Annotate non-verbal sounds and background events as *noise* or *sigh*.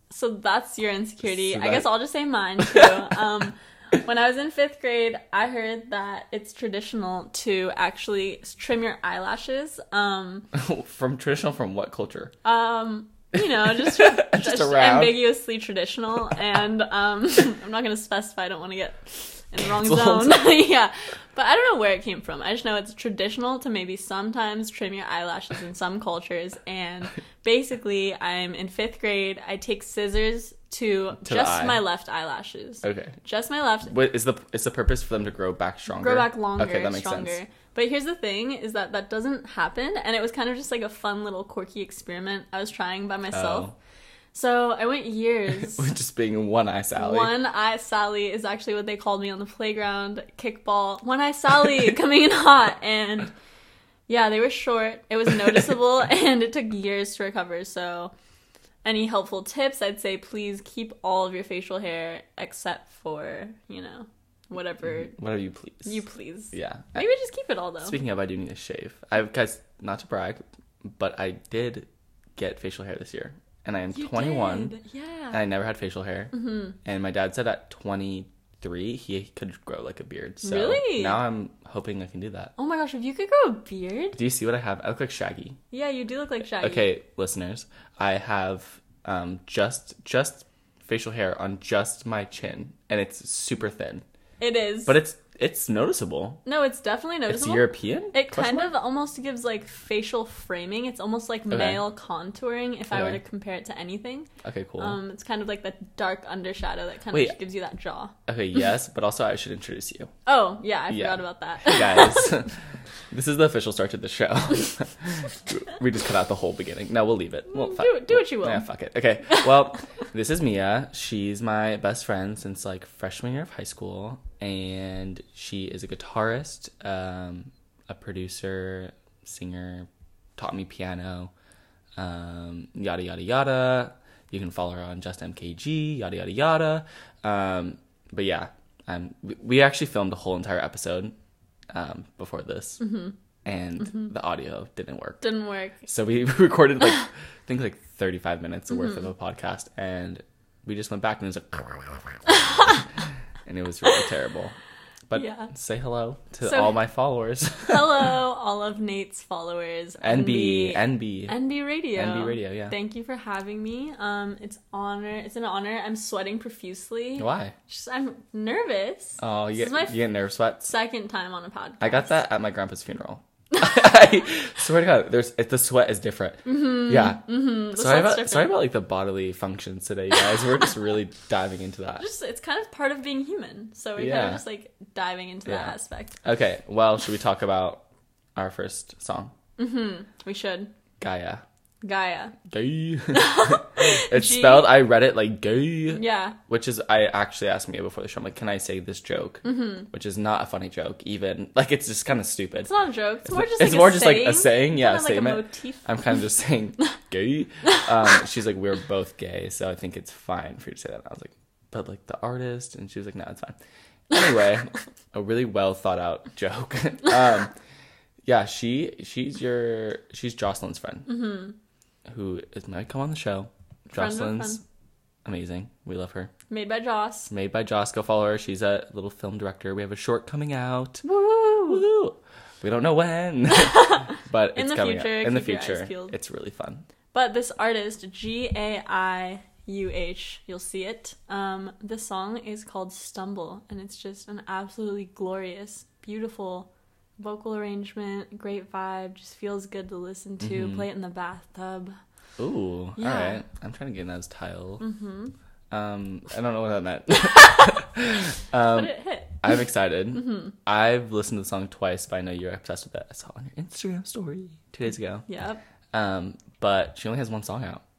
So that's your insecurity. So I guess that- I'll just say mine *laughs* too. um, when I was in fifth grade, I heard that it's traditional to actually trim your eyelashes. Um, from traditional from what culture? um, you know, just, *laughs* just, around. ambiguously traditional. And um, *laughs* I'm not going to specify. I don't want to get in the wrong Canceled. zone. *laughs* yeah, but I don't know where it came from. I just know it's traditional to maybe sometimes trim your eyelashes in some cultures. And basically, I'm in fifth grade. I take scissors to, the just eye. Oh. my left eyelashes, Okay. just my left. What is the is the purpose for them to grow back stronger? Grow back longer, Okay, that makes stronger. sense. But here's the thing: is that that doesn't happen, and it was kind of just like a fun little quirky experiment I was trying by myself. *laughs* Oh. So I went *laughs* years. Just being one eye Sally. One Eye Sally is actually what they called me on the playground. Kickball. One Eye *laughs* Sally coming in hot. And yeah, they were short. It was *laughs* noticeable and it took years to recover. So, any helpful tips? I'd say please keep all of your facial hair except for, you know, whatever Whatever you please. you please. Mm-hmm. Yeah. Maybe just keep it all though. Speaking of, I do need a shave. I guys, not to brag, but I did get facial hair this year, and I am You 21, did, Mm-hmm. and Yeah. I never had facial hair. And my dad said at 23 he could grow like a beard. So Really? Now I'm hoping I can do that. Oh my gosh, if you could grow a beard? Do you see what I have? I look like Shaggy. Yeah, you do look like Shaggy. Okay, listeners, I have um just just facial hair on just my chin, and it's super thin, It is. but it's it's noticeable. no, it's definitely It's noticeable. European. It Question kind mark? of almost gives like facial framing. It's almost like male contouring if I were Okay. to compare it to anything. Okay, cool. Um, it's kind of like that dark undershadow that kind Wait. of gives you that jaw. Okay, yes, but also I should introduce you. Oh, yeah, I *laughs* Yeah. forgot about *laughs* that. Hey guys, this is the official start to the show. *laughs* we just cut out the whole beginning. No, we'll leave it. Well, Mm, fuck- do- do what you will. Yeah, fuck it. Okay, well, *laughs* this is Mia. She's my best friend since like freshman year of high school, and she is a guitarist, um, a producer, singer, taught me piano, um, yada yada yada. You can follow her on just MKG, yada yada yada. Um, but yeah, um, we, we actually filmed a whole entire episode um, before this, Mm-hmm. and the audio didn't work. Didn't work. So we *laughs* recorded like I think like 35 minutes worth Mm-hmm. of a podcast, and we just went back and it was like, *laughs* and it was really terrible. But Yeah. say hello to So- all my *laughs* followers, Hello, all of Nate's followers. NB, NB, NB Radio. NB Radio, yeah. Thank you for having me. Um, it's honor. It's an honor. I'm sweating profusely. Why? Just, I'm nervous. Oh, you This is my get, you get nerve sweats. Second time on a podcast. *laughs* I got that at my grandpa's funeral. *laughs* I swear to God, there's it, the sweat is different. Yeah. Mm-hmm. the Sorry sweat's about different. sorry about like the bodily functions today, you guys. We're just really diving into that. Just it's kind of part of being human, so we're kind Yeah. of just like diving into that Yeah. aspect. Okay. Well, should we talk about our first song, We should Gaia? Gaia. Gay. *laughs* it's G. spelled. I read it like gay, Yeah, which is I actually asked Mia before the show. I'm like, can I say this joke? Mm-hmm. Which is not a funny joke. Even like it's just kind of stupid. it's not a joke. It's more just it's like more a just saying. like a saying. Yeah, Kinda a statement. like a motif. I'm kind of *laughs* just saying gay. Um, she's like, we're both gay, so I think it's fine for you to say that. And I was like, but like the artist, and she was like, no, it's fine. Anyway, a really well thought out joke. *laughs* um, yeah, she she's your she's Jocelyn's friend, mm-hmm. is might come on the show. Friend of a Jocelyn's friend. amazing. We love her. Made by Joss. Made by Joss. Go follow her. She's a little film director. We have a short coming out. Woo! Woo! We don't know when, *laughs* but In it's the coming out. future, in the keep your eyes future. peeled. It's really fun. But this artist, G A I U H, you'll see it. Um, this song is called Stumble, and it's just an absolutely glorious, beautiful vocal arrangement, great vibe, just feels good to listen to. Mm-hmm. Play it in the bathtub. Ooh, Yeah. all right. I'm trying to get in those tile. Mm-hmm. Um, I don't know what that meant. *laughs* but Um, it hit. I'm excited. Mm-hmm. I've listened to the song twice, but I know you're obsessed with it. I saw it on your Instagram story two days ago. Yep. Um, but she only has one song out,